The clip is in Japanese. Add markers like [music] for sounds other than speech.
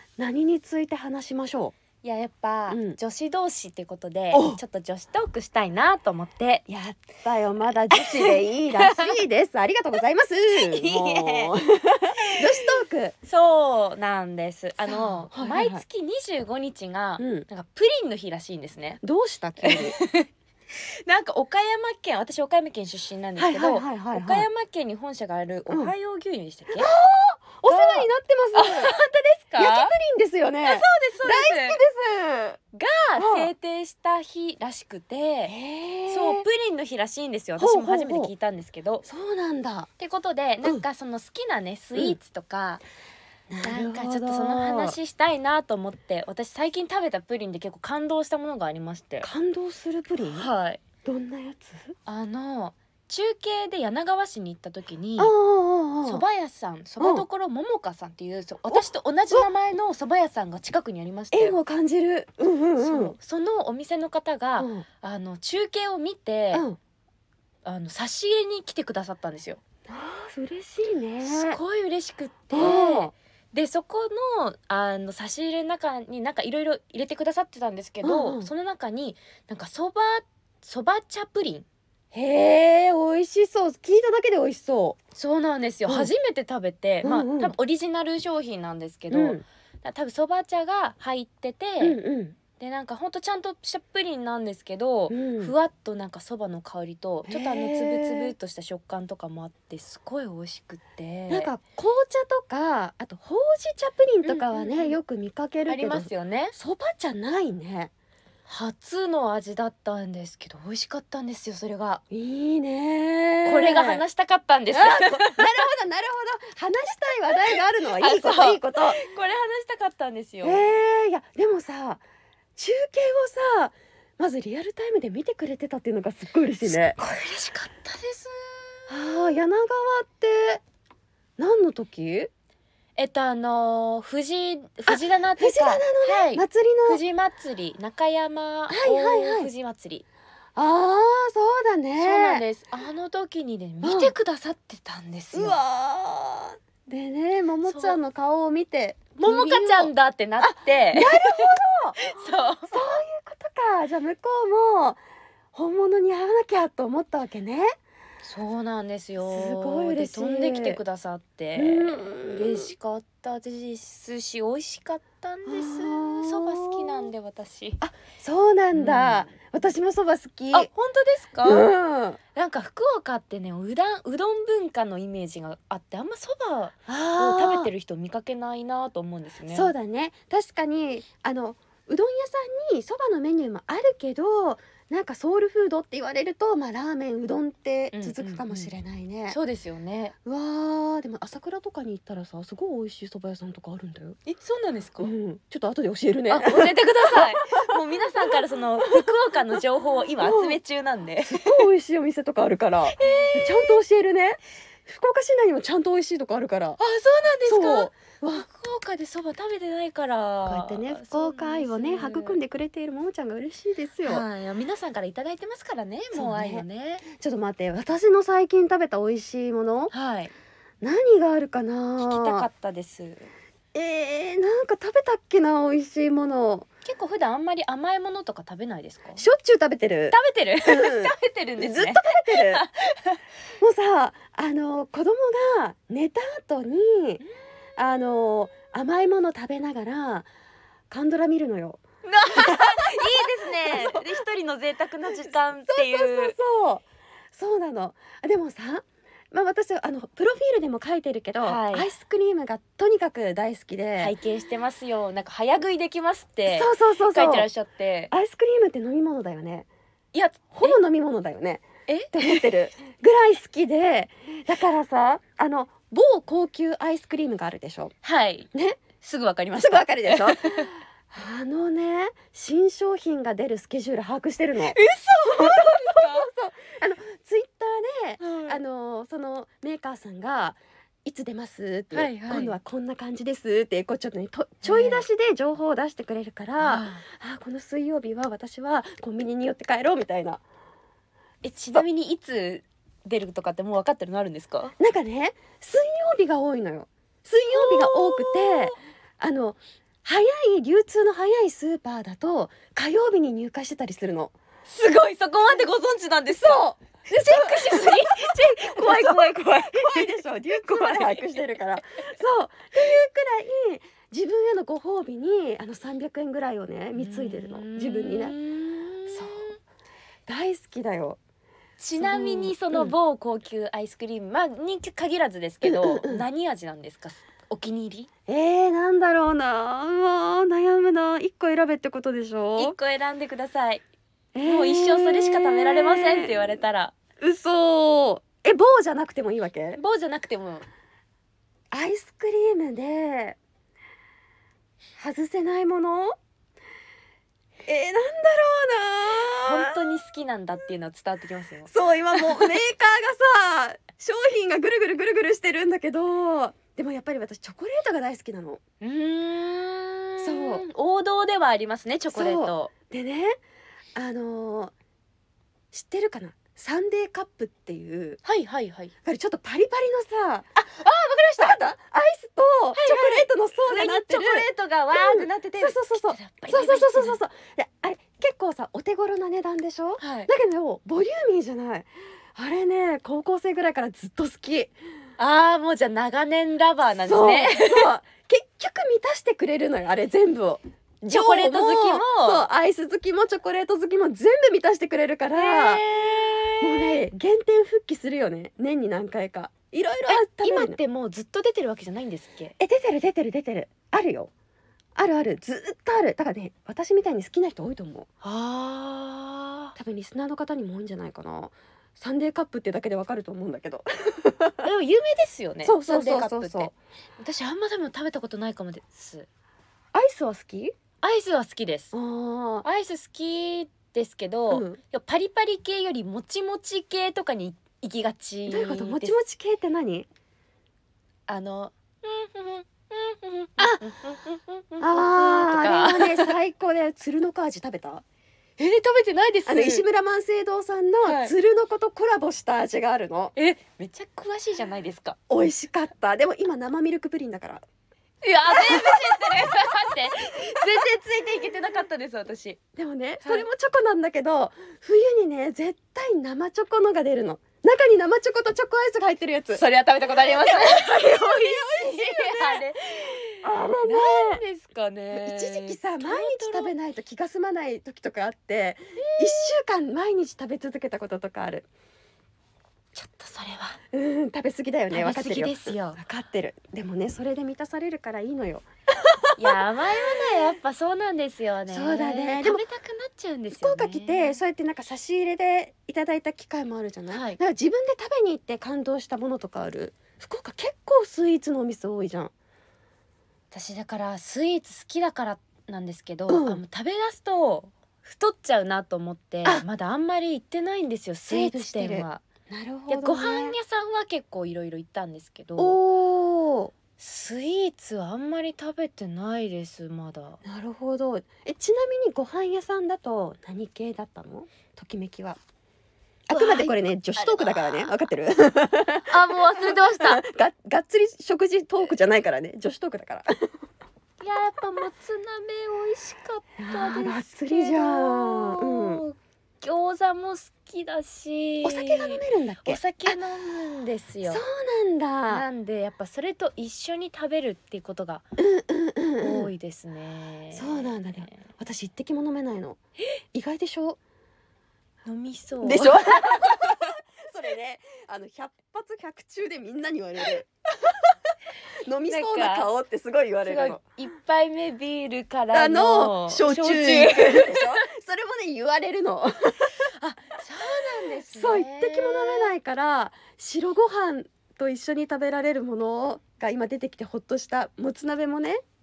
何について話しましょいややっぱ、うん女子同士ってことでおちょっと女子トークしたいなと思ってうやったよまだ女子でいいらしいですありがとう [laughs] ございますえもう女子トークそうなんですあの、そうはいはいはい毎月25日が、うんなんかプリンの日らしいんですねどうした急になんか岡山県私岡山県出身なんですけど、いは岡山県に本社があるおはよう牛乳でしたっけ、でお世話になってますす焼きプかリンですよねそうですそうですですがうん制定した日らしくて、へそうプリンの日らしいんですよほう私ほうも初めて聞いたんですけどそうなんだってことでなんかその好きなね、スイーツとか、なんかちょっとその話したいなと思って私最近食べたプリンで結構感動したものがありまして感動するプリンはいどんなやつあの中継で柳川市に行った時にああそば屋さんそばどころももかさんっていうそう私と同じ名前のそば屋さんが近くにありまして縁を感じるうんうんうんそうそのお店の方が、うんあの中継を見て、うんあの差し入れに来てくださったんですよ。あー嬉しいねすごい嬉しくって、うんでそこのあの差し入れの中になんかいろいろ入れてくださってたんですけど、うんうんその中になんかそばそば茶プリンへえ美味しそう聞いただけで美味しそそうなんですよ、うん初めて食べて、まあうんうん多分オリジナル商品なんですうけど、うんだ多分そば茶が入ってて、うんでなんかほんとちゃんとしたプリンなんですけど、うんふわっとなんかそばの香りとちょっとあのへつーぶつぶっとした食感とかもあってすごい美味しくてなんか紅茶とかあとほうじ茶プリンとかはね、うんうんうんよく見かけあるりけどますよねそば茶ないね初の味だったんですけど美味しかったんですよそれが、いいねこれが話したかったんですあ [laughs] こなるほどなるほど話したい話題があるのはいいこあそとういいことれ話したかったんですえよ、ー、いやでもさ中継をさまずリアルタイムで見てくれてたっていうのがすっごい嬉しいねこれ嬉しかったですああ柳川って何の時えっとあのー、藤井藤棚っていうか藤棚はい、祭りの藤祭り中山いはいはい大藤祭り、ああそうだねそうなんですあの時にね見てくださってたんですうよ、わーでねももちゃんの顔を見てももかちゃんだってなってなるほど [laughs] そうそういうことかじゃあ向こうも本物に会わなきゃと思ったわけね、そうなんですよすごい嬉しいで飛んできてくださって、嬉しかったですし美味しかったんであーすそば好きなんで私そうなんだ、私もそば好きあ本当ですか、うんなんか福岡ってねうだんうどん文化のイメージがあってあんまそばをあ食べるてる人見かけないなと思うんですねそうだね確かにあのうどん屋さんにそばのメニューもあるけどなんかソウルフードって言われると、まあ、ラーメンうどんって続くかもしれないね、そうですよねうわーでも朝倉とかに行ったらさすごい美味しい蕎麦屋さんとかあるんだよ、えそうなんですか、うん、ちょっと後で教えるねあ教えてくだ [laughs] さいもう皆さんからその福岡の情報を今集め中なんですっごい美味しいお店とかあるから、ちゃんと教えるね福岡市内にもちゃんと美味しいとこあるからあそうなんですかそうわ福岡でそば食べてないからこうやってね福岡愛をね育んででくれているももちゃんが嬉しいですよ、はい皆さんからいただいてますからねもう愛をねちょっと待って私の最近食べた美味しいものはい何があるかな聞きたかったですえー、なんか食べたっけな美味しいもの結構普段あんまり甘いものとか食べないですか食しょっちゅう食べてるべてるうん [laughs] 食べてるんですずっとね食べてるもうさあの子供が寝た後にあの甘いもの食べながらカンドラ見るのよいい [laughs] ですねで一人の贅沢な時間っていそうそううそうそうなのあでもさまあ私はあのプロフィールでも書いてるけど、はいアイスクリームがとにかく大好きで、拝見してますよなんか早食いできますってそうそうそうそう書いてらっしゃってアイスクリームって飲み物だよねいやほぼ飲み物だよねえって思ってるぐらい好きでだからさあの某高級アイスクリームがあるでしょはいねすぐわかりましすぐたわかるでしょ [laughs] あのね新商品が出るスケジュール把握してるのツイッターでうんあのそのメーカーさんがいつ出ますって、はいはい今度はこんな感じですってこうちょっとねとちょい出しで情報を出してくれるから、ああこの水曜日は私はコンビニに寄って帰ろうみたいなえちなみにいつ出るとかってもう分かってるのあるんですかなんかね水曜日が多いのよ水曜日が多くてあの早い流通の早いスーパーだと火曜日に入荷してたりするのすごいそこまでご存知なんですそうチェックし [laughs] すぎチェック怖い怖い怖い怖いで [laughs] しょ流行まで把握してるからそうっていうくらい自分へのご褒美にあの300円ぐらいをね貢いでるの自分にうねーんそう大好きだよちなみにそうその某高級アイスクリーム、まあ人気限らずですけど、何味なんですかお気に入りえー、なんだろうなうわー悩むな一個選べってことでし一ょ個選んでください、えもう一生それしか食べられませんって言われたら嘘え棒じゃなくてもいいわけ棒じゃなくてもアイスクリームで外せないものえー、なんだろう本な当に好きなんだっていうのは伝わってきますよそう今もうメーカーがさ商品がぐるぐるぐるぐるしてるんだけどでもやっぱり私チョコレートが大好きなのうーんそう王道ではありますねチョコレートでねあのー知ってるかなサンデーカップっていうはいはいはいこれちょっとパリパリのさああわかりましたアイスとチョコレートの層がなってチョる、コレートがわーってなってて、うんそうそうそうそうそうそうそうそうであれ結構さお手頃な値段でしょうはいだけどボリューミーじゃないあれね高校生ぐらいからずっと好きああもうじゃあ長年ラバーなんですそうねそう結局満たしてくれるのよあれ全部をチョコレート好きもそうアイス好きもチョコレート好きも全部満たしてくれるかへらもーうね原点復帰するよね年に何回かいろいろ食べるの今ってもうずっと出てるわけじゃないんですっけえ出てる出てる出てるあるよあるあるずーっとあるだからね私みたいに好きな人多いと思うあ多分リスナーの方にも多いんじゃないかなサンデーカップってだけでわかると思うんだけど、 [laughs] でも有名ですよねそうそうそうサンデーカそップうっそうて私あんま多分食べたことないかもですアイスは好きアイスは好きですあアイス好きですけあど、ういんやパリパリ系よりもちもち系とかに行きがちどういうことですもちもち系って何あのああああとかれはね最高で鶴の子味食べたえー、食べてないですあの石村万世堂さんのはい鶴の子とコラボした味があるの、えめっちゃ詳しいじゃないですか美味しかったでも今生ミルクプリンだからいや全部知ってる待って全然ついていけてなかったです私でもね、それもチョコなんだけど冬にね絶対生チョコのが出るの中に生チョコとチョコアイスが入ってるやつそれは食べたことありますあれ美味しいあれなんですかね一時期さ毎日食べないと気が済まない時とかあって一週間毎日食べ続けたこととかあるちょっとそれはうん食べ過ぎだよね分かっ食てるべ過ぎよですよ分かってるでもねそれで満たされるからいいのよいや甘いものはやっぱそうなんですよねそうだねで食もべたくなっちゃうんです福よね岡来てそうやってなんか差し入れでいただいた機会もあるじゃない、はいなんか自分で食べに行って感動したものとかある福岡結構スイーツのお店多いじゃん私だからスイーツ好きだからなんですけど、うんあの食べ出すと太っちゃうなと思ってあまだあんまり行ってないんですよスイーツセーブして店るは。なるほいやごご飯飯屋さんは結構いろいろ行ったんですけどおおスイーツはあんまり食べてないですまだ。なるほどえちなみにご飯屋さんだと何系だったのときめきはあくまでこれね女子トークだからね分かってるあもう忘れてました。い [laughs] や [laughs] ががっつり食事トークじゃないからね女子トークだからやっぱもつ鍋美味しかったがでっすつけど。りじゃん、うん、餃子も好きだし。お酒が飲めるんだっけお酒飲むんですよ。そうななんだんでやっぱそれと一緒に食べるっていうことがうんうん多いですね。そうなんだね。私一滴も飲めないの意外でしょ飲みそう。でしょ [laughs] それねあの100発100中でみんなに言われ [laughs] る飲みそうな顔ってすごい言わすれごるいの一杯目ビールかあらのの焼酎焼酎 [laughs] いけるでしょそれもね言われるのそうなんですね。そう一滴も飲めい。ないから白ご飯と一緒に食べられるものが今出てきてほっとしたもつ鍋もね